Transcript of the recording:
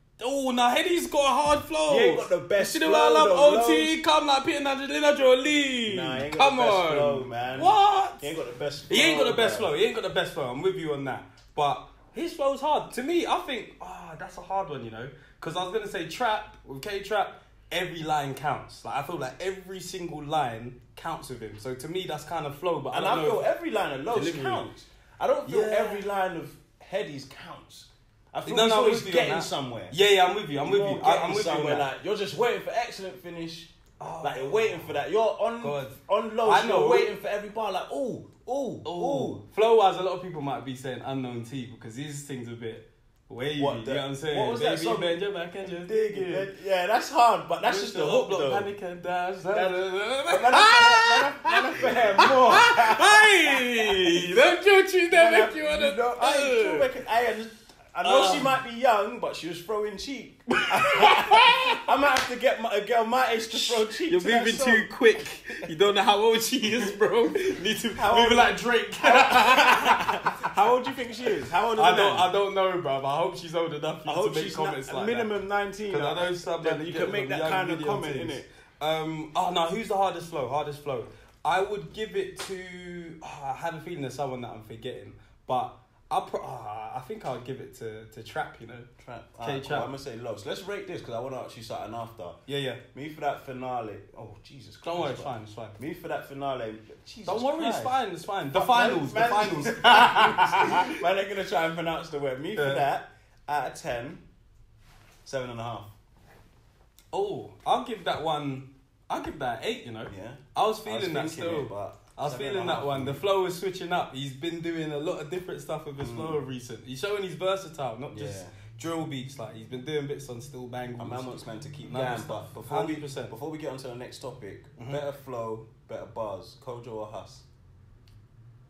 Oh, now Headie's got a hard flow. He ain't got the best You see the flow, I love OT? Come like Peter Angelina Jolie. Nah, he ain't got Come the best on. flow, man. What? he ain't got the best. Flow, He ain't got the best bro. flow. He ain't got the best flow. I'm with you on that. But his flow's hard. To me, I think, ah, that's a hard one, you know? Because I was going to say trap, with K Trap, every line counts. Like, I feel like every single line counts with him. So to me, that's kind of flow. But And I I don't feel every line of Delivery. counts. I don't feel Yeah. every line of Headie's counts. I feel No, he's no, I'm always with you on getting somewhere. Yeah, yeah, I'm with you. I'm with you. I, I'm with you Like you're just waiting for excellent finish. Oh. Like you're waiting for that. You're on God. on low. I know. You're waiting for every bar. Like ooh, ooh, Ooh. ooh. Flow wise, a lot of people might be saying Unknown T because these things a bit wavy. What you the- know what I'm saying? what was that Baby, song? bend your back and just Dig it. Yeah, that's hard, but that's just the hook though. Panic and dash. Man, man, man. Hey, them Joe tunes that Man, I- make you wanna. know, I ain't Ugh. true, make it- I am just- I know Uh. she might be young, but she was throwing cheek. I might have to get my, a girl my age to throw cheek. You're to moving too quick. You don't know how old she is, bro. Need to How moving like Drake. How old do you think she is? How old is I don't. man? I don't know, bro. I hope she's old enough I hope to make she's comments not, like minimum 19. Because I know some that you can make that kind of comment in it. Um. Oh no. Who's the hardest flow? Hardest flow. I would give it to. oh, I have a feeling there's someone that I'm forgetting, but I. Pro- oh, I think I'll give it to to Trap. You know. Trap. K Alright, cool. I'm gonna say low. So let's rate this because I want to actually something after. Yeah. Yeah. Me for that finale. Oh Jesus Christ! Don't worry. It's fine. It's fine. Me for that finale. Jesus Don't worry. It's Christ. fine. It's fine. The Fuck, finals. man, The man. finals. Man, they're gonna try and pronounce the word. Me for Yeah. that, out of ten, seven and a half. Oh, I'll give that one. I'll give that eight. You know. Yeah. I was I feeling was that still. it, but I was feeling that one. The flow was switching up. He's been doing a lot of different stuff with his flow recent. He's showing he's versatile, not just Mm. Yeah. drill beats. Like he's been doing bits on still bang. A man wants man to keep going, stuff. but before we 100%. before we get on to the next topic, Mhm. better flow, better bars, Kojo or Huss?